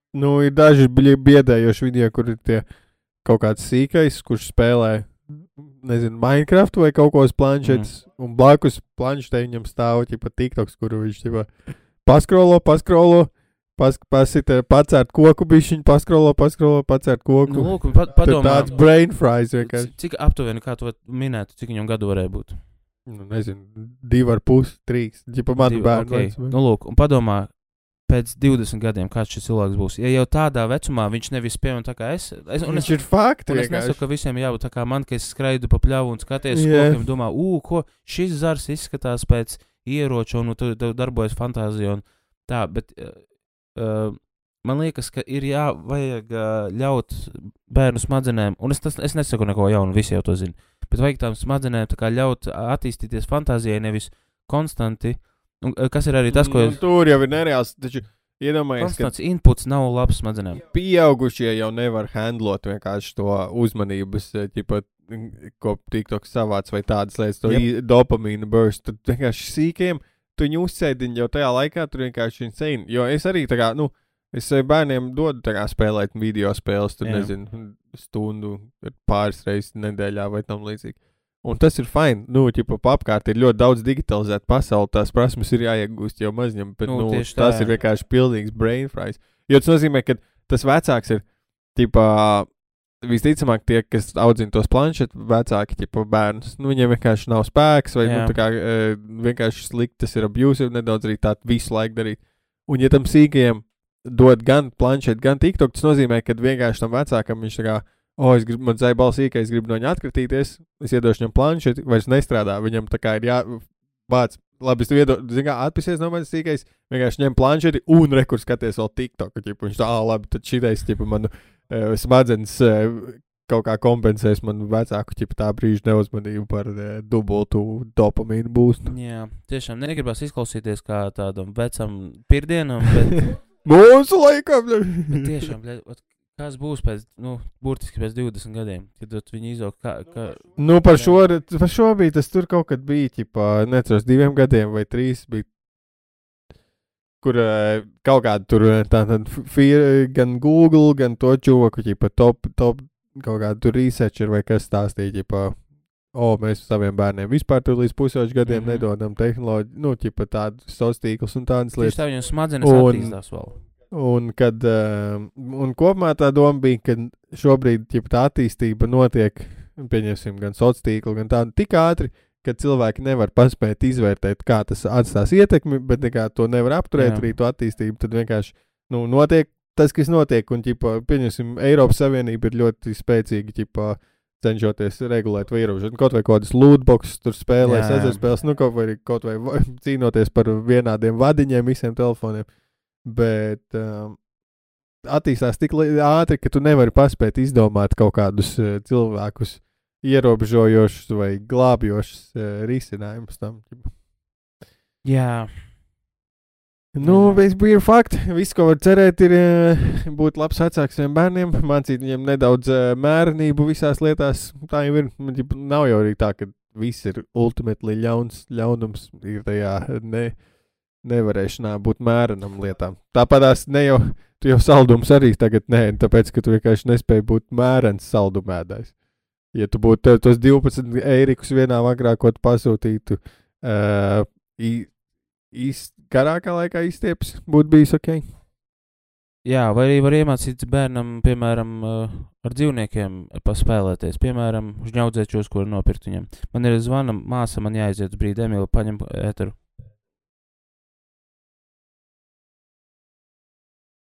Nu, ir daži biedējoši video, kur ir tie kaut kāds sīkais, kurš spēlē, nezinu, Minecraft vai kaut ko uz planšetes, mm. un blakus planšetē viņam stāv ķipa TikToks, kuru viņš ķipa paskrolo, paskrolo, pas, pasita, pacērt koku bišķiņu, paskrolo, paskrolo, pacērt koku. Nu, lūk, un pa, Tad padomā, tāds brain fries vienkārši. cik aptuveni, kā tu minētu, cik viņam gadu varēja būt? Nu, nezinu, divi ar pusi, trīs. Ģipa man bērnu. okay. vecumā. Nu, lūk, un padomā, pēc 20 gadiem, kāds šis cilvēks būs. Ja jau tādā vecumā viņš nevis piemēram tā kā es, es, un es, Viņš ir fakti. es nesaku, ka visiem jābūt tā kā man, ka es skraidu pa pļavu un skaties, yeah. kokiem, domā, ū, ko šis zars izskatās pēc ieroča, un tu, tu darbojas fantāzija un tā, bet uh, uh, man liekas, ka ir jā, vajag uh, ļaut bērnu smadzenēm, un es, tas, es nesaku neko jaunu, visi jau to zina, bet vajag tām smadzenēm tā ļaut attīstīties fantāzijai, nevis konstanti, un, uh, kas ir arī tas, ko Nu, es... Tur jau ir nereāls. Taču iedomājies, ka Konstants inputs nav labs smadzenēm. pieaugušie jau nevar handlot vienkārši to uzmanības, eh, ķipa, ko TikToks savāc vai tādas lietas, to yep. dopamīnu burst. Tad vienkārši sīkiem tu viņu uzsēdiņ jau tajā laikā, tur vienkārši insane. Jo es arī tā kā, nu, es bērniem dodu tā kā spēlēt video spēles, tur Jā. nezinu, stundu pāris reizes nedēļā vai tam līdzīgi. Un tas ir fini. Nu, ķipa, apkārt ir ļoti daudz digitalizēta pasaule. Tās prasmes ir jāiegūst jau mazņam, bet Nu, nu, tā, tas jā. ir vienkārši pilnīgs brain fries. Jo tas nozīmē, ka tas vecāks ir, tipā, visticamāk, tie, kas audzina tos planšetus, vecāki, tipā, bērnus, nu, viņiem vienkārši nav spēks, vai, Jā. nu, kā, e, vienkārši slikti, tas ir abusive, nedaudz arī tā visu laiku darīt. Un, ja tam sīkajam dod gan planšetu, gan tiktok, tas nozīmē, ka vienkārši tam vecākam viņš tā kā, oh, es gribu, man zai balsīkais, es gribu no viņa atkritīties, es iedošu viņam planšetu, vairs nestrādā, viņam tā kā ir jā, vāc, labi, es tev iedodu, zini, kā atpisies no manis sīkais, vienkārši ņem planšeti un rekurs skaties vēl TikTok. Ķipa, viņš tā, ah, labi, tad šitais, tipa, man smadzenes kaut kā kompensēs man vecāku ķipa tā brīža neuzmanību par uh, dubultu dopamīnu būstu. Jā, tiešām negribas izklausīties kā tādam vecam pirdienam, bet Mūsu laikam! Bet tiešām, bļa, kas būs pēc, nu, burtiski pēc 20 gadiem, kad viņi izaug, kā, kā, Nu, par šo, par šo bija tas tur kaut kad bija, ķipā, neceros, diviem gadiem vai trīs bija. Kur eh, kaut kāda tur eh, tā, tā, fir, gan Google, gan to čūku, ķipā, top, top, kaut kāda tur researcher vai kas stāstīja, ķipā, o, mēs saviem bērniem vispār tur līdz pusauģu gadiem mm. -hmm. nedodam tehnoloģiju, nu, ķipā, tādu sociālus un tādas lietas. tā viņam smadzenes Un- attīstās vēl. Un, kad, uh, un kopumā tā doma bija, ka šobrīd ķip, tā attīstība notiek, pieņemsim, gan sociālā tīkla, gan tāda tik ātri, ka cilvēki nevar paspēt izvērtēt, kā tas atstās ietekmi, bet to nevar apturēt, Jā. arī to attīstību. Tad vienkārši nu, notiek tas, kas notiek, un, ķipa, pieņemsim, Eiropas Savienība ir ļoti spēcīga, ķipa, cenšoties regulēt ierobežot. Kaut vai kādas lootboxes, tur spēlēs, Jā. azartspēles, nu, kaut vai, kaut vai va- cīnoties par vienādiem vadiņiem visiem telefoniem. Bet um, attīstās tik ātri, ka tu nevari paspēt izdomāt kaut kādus uh, cilvēkus ierobežojošus vai glābjošus uh, risinājumus tam. Jā, Nu, bija fakts. Viss, ko var cerēt, ir uh, būt labs vecāks saviem bērniem, mācīt viņiem nedaudz uh, mērenību visās lietās. Tā jau ir. Man ģip, nav jau arī tā, ka viss ir ultimately ļauns. Ļaunums ir tajā ne, nevarēšanā būt mērenam lietām. Tāpat tās ne jau, tu jau saldums arī tagad nē, tāpēc, ka tu vienkārši nespēji būt mērens saldumēdājs. Ja tu būtu tos 12 eirikus vienā vakarā, ko tu pasūtītu, uh, īs, garākā laikā izstieps, būtu bijis ok. jā, vai arī var iemācīt bērnam, piemēram, uh, ar dzīvniekiem paspēlēties, piemēram, žņaudzēčos, ko nopirkt viņam. Man ir zvana māsa, man jāaiziet uz brīdi, Emīla, paņem ēteru.